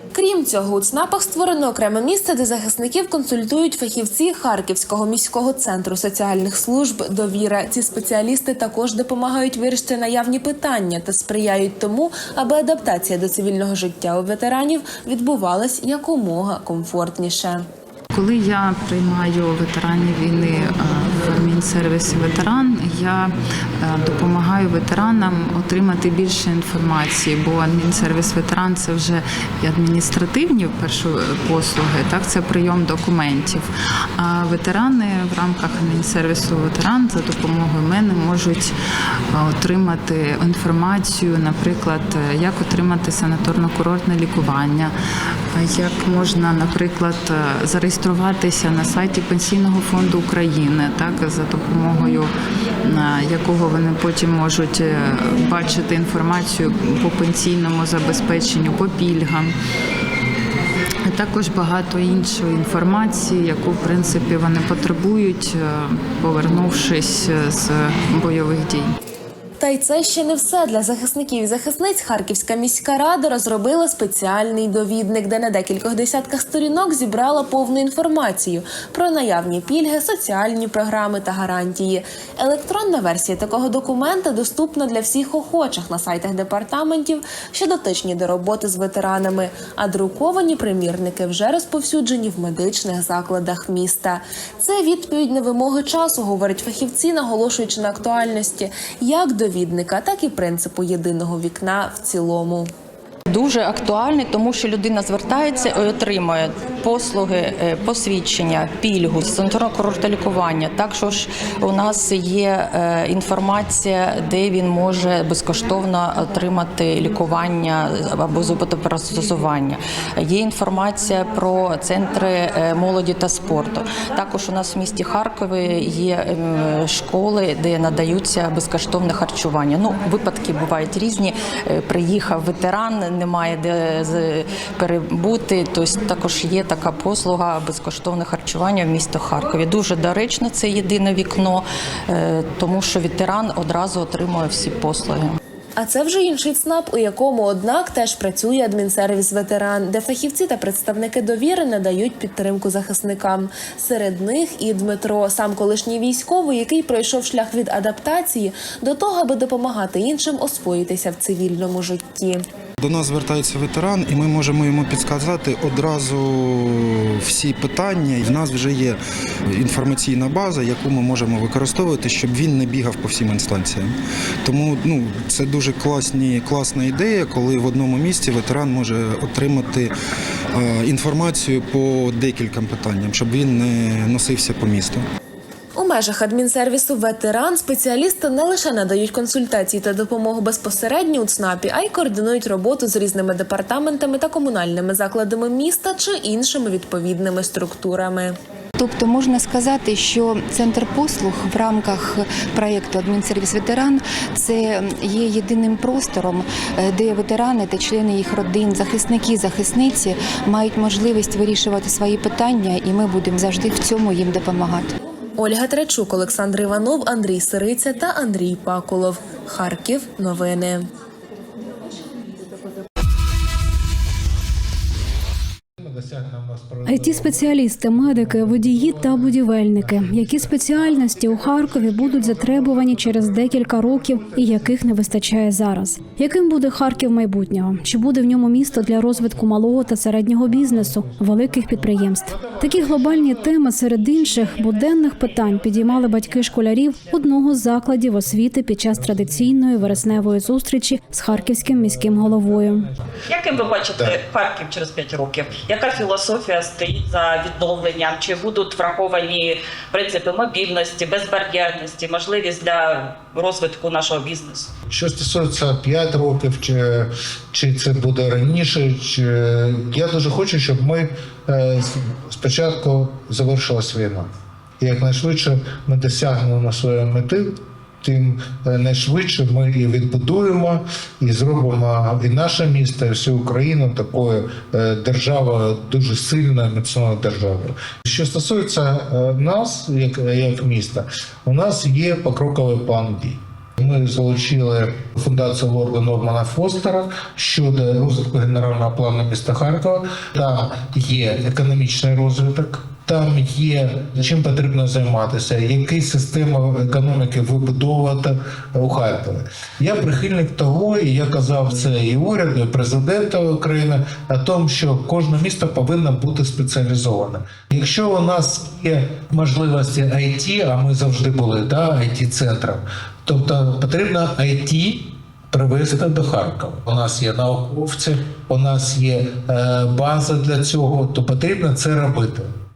Крім цього у ЦНАПах створено окреме місце, де захисників консультують фахівці Харківського міського центру соціальних служб Довіра. Ці спеціалісти також допомагають вирішити наявні питання та сприяють тому, аби адаптація до цивільного життя у ветеранів відбувалась якомога комфортніше. Коли я приймаю ветеранів війни е, в Мінсервісі ветеран, я е, допомагаю ветеранам отримати більше інформації, бо Мінсервіс ветеран це вже адміністративні перші послуги, так це прийом документів. А ветерани в рамках Мінсервісу ветеран за допомогою мене можуть е, отримати інформацію, наприклад, е, як отримати санаторно-курортне лікування, е, як можна, наприклад, е, зареєструватися на сайті Пенсійного фонду України, так за допомогою е, якого вони потім можуть е, бачити інформацію по пенсійному забезпеченню, по пільгам. А також багато іншої інформації, яку в принципі вони потребують, повернувшись з бойових дій. Та й це ще не все для захисників і захисниць. Харківська міська рада розробила спеціальний довідник, де на декількох десятках сторінок зібрала повну інформацію про наявні пільги, соціальні програми та гарантії. Електронна версія такого документа доступна для всіх охочих на сайтах департаментів, що дотичні до роботи з ветеранами. А друковані примірники вже розповсюджені в медичних закладах міста. Це відповідь на вимоги часу, говорять фахівці, наголошуючи на актуальності як довідника, так і принципу єдиного вікна в цілому. Дуже актуальний, тому що людина звертається і отримує послуги, е, посвідчення, пільгу, санаторно-курортне лікування. Також у нас є е, інформація, де він може безкоштовно отримати лікування або зуботопростосування. Є інформація про центри е, молоді та спорту. Також у нас в місті Харкові є ем, школи, де надаються безкоштовне харчування. Ну, випадки бувають різні. Приїхав ветеран, немає де перебути. Тобто також є така послуга безкоштовне харчування в місто Харкові. Дуже доречно це єдине вікно, е, тому що ветеран одразу отримує всі послуги. А це вже інший ЦНАП, у якому, однак, теж працює адмінсервіс ветеран, де фахівці та представники довіри надають підтримку захисникам. Серед них і Дмитро, сам колишній військовий, який пройшов шлях від адаптації до того, аби допомагати іншим освоїтися в цивільному житті. До нас звертається ветеран, і ми можемо йому підказати одразу всі питання. В нас вже є інформаційна база, яку ми можемо використовувати, щоб він не бігав по всім інстанціям. Тому ну, це дуже класні, класна ідея, коли в одному місці ветеран може отримати е, інформацію по декільком питанням, щоб він не носився по місту. У межах адмінсервісу ветеран спеціалісти не лише надають консультації та допомогу безпосередньо у ЦНАПі, а й координують роботу з різними департаментами та комунальними закладами міста чи іншими відповідними структурами. Тобто можна сказати, що центр послуг в рамках проєкту Адмінсервіс ветеран це є єдиним простором, е, де ветерани та члени їх родин, захисники, захисниці мають можливість вирішувати свої питання, і ми будемо завжди в цьому їм допомагати. Ольга Тречук, Олександр Іванов, Андрій Сириця та Андрій Пакулов. Харків. Новини. It спеціалісти, медики, водії та будівельники. Які спеціальності у Харкові будуть затребувані через декілька років і яких не вистачає зараз? Яким буде Харків майбутнього? Чи буде в ньому місто для розвитку малого та середнього бізнесу, великих підприємств? Такі глобальні теми серед інших буденних питань підіймали батьки школярів одного з закладів освіти під час традиційної вересневої зустрічі з харківським міським головою. Яким ви бачите Харків через 5 років? Яка філософія стоїть за відновленням? Чи будуть враховані принципи мобільності, безбар'єрності, можливість для розвитку нашого бізнесу? Що стосується 5 років, чи, чи це буде раніше, чи я дуже хочу, щоб ми е, спочатку завершилась війна. І якнайшвидше ми досягнемо своєї мети, тим е, найшвидше ми і відбудуємо, і зробимо і наше місто, і всю Україну такою е, державою, дуже сильною, міцною державою. Що стосується е, нас, як, як міста, у нас є покроковий план дій. Ми залучили фундацію Лорда Нормана Фостера щодо розвитку генерального плану міста Харкова. Там є економічний розвиток. Там є чим потрібно займатися, які системи економіки вибудовувати у Харкові. Я прихильник того, і я казав це і уряду, і президента України, о тому, що кожне місто повинно бути спеціалізоване. Якщо у нас є можливості IT, а ми завжди були да, it центром тобто потрібно IT привезти до Харкова. У нас є науковці, у нас є е, база для цього, то потрібно це робити.